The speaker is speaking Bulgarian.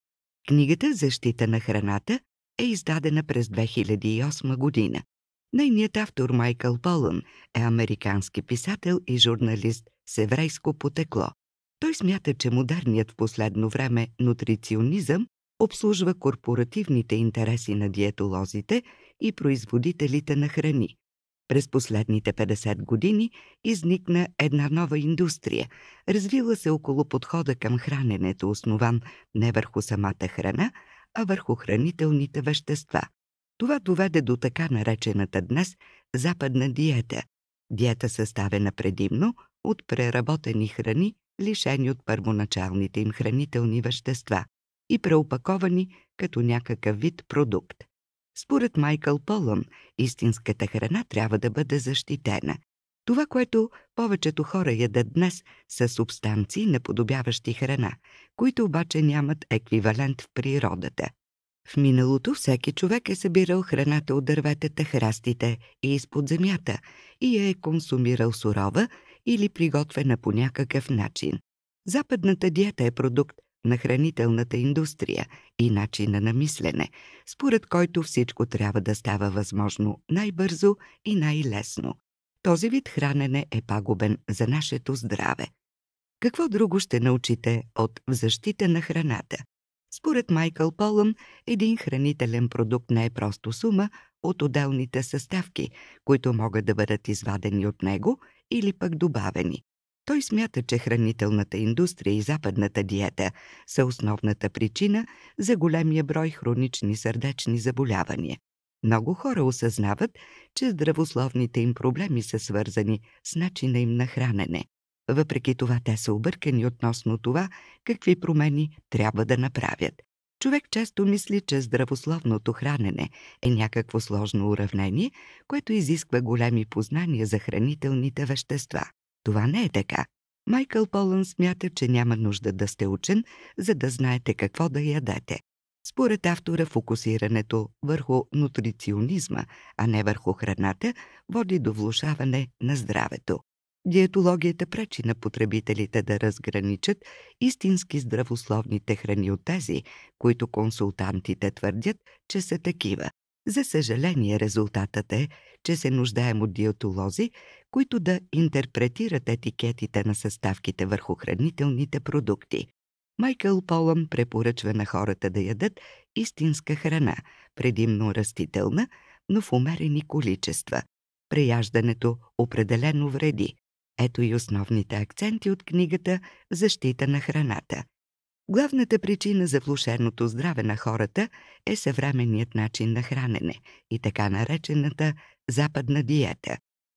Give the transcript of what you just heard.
Книгата «Защита на храната» е издадена през 2008 година. Нейният автор Майкъл Полън е американски писател и журналист с еврейско потекло. Той смята, че модерният в последно време нутриционизъм обслужва корпоративните интереси на диетолозите и производителите на храни. През последните 50 години изникна една нова индустрия, развила се около подхода към храненето, основан не върху самата храна, а върху хранителните вещества. Това доведе до така наречената днес западна диета. Диета съставена предимно от преработени храни, лишени от първоначалните им хранителни вещества и преопаковани като някакъв вид продукт. Според Майкъл Полън, истинската храна трябва да бъде защитена. Това, което повечето хора ядат днес, са субстанции, наподобяващи храна, които обаче нямат еквивалент в природата. В миналото всеки човек е събирал храната от дърветата, храстите и изпод земята и я е консумирал сурова или приготвена по някакъв начин. Западната диета е продукт на хранителната индустрия и начина на мислене, според който всичко трябва да става възможно най-бързо и най-лесно. Този вид хранене е пагубен за нашето здраве. Какво друго ще научите от защита на храната? Според Майкъл Полън, един хранителен продукт не е просто сума от отделните съставки, които могат да бъдат извадени от него или пък добавени. Той смята, че хранителната индустрия и западната диета са основната причина за големия брой хронични сърдечни заболявания. Много хора осъзнават, че здравословните им проблеми са свързани с начина им на хранене. Въпреки това те са объркани относно това, какви промени трябва да направят. Човек често мисли, че здравословното хранене е някакво сложно уравнение, което изисква големи познания за хранителните вещества. Това не е така. Майкъл Полън смята, че няма нужда да сте учен, за да знаете какво да ядете. Според автора, фокусирането върху нутриционизма, а не върху храната, води до влушаване на здравето. Диетологията пречи на потребителите да разграничат истински здравословните храни от тези, които консултантите твърдят, че са такива. За съжаление, резултатът е, че се нуждаем от диетолози, които да интерпретират етикетите на съставките върху хранителните продукти. Майкъл Полън препоръчва на хората да ядат истинска храна, предимно растителна, но в умерени количества. Преяждането определено вреди. Ето и основните акценти от книгата «Защита на храната». Главната причина за влушеното здраве на хората е съвременният начин на хранене и така наречената западна диета.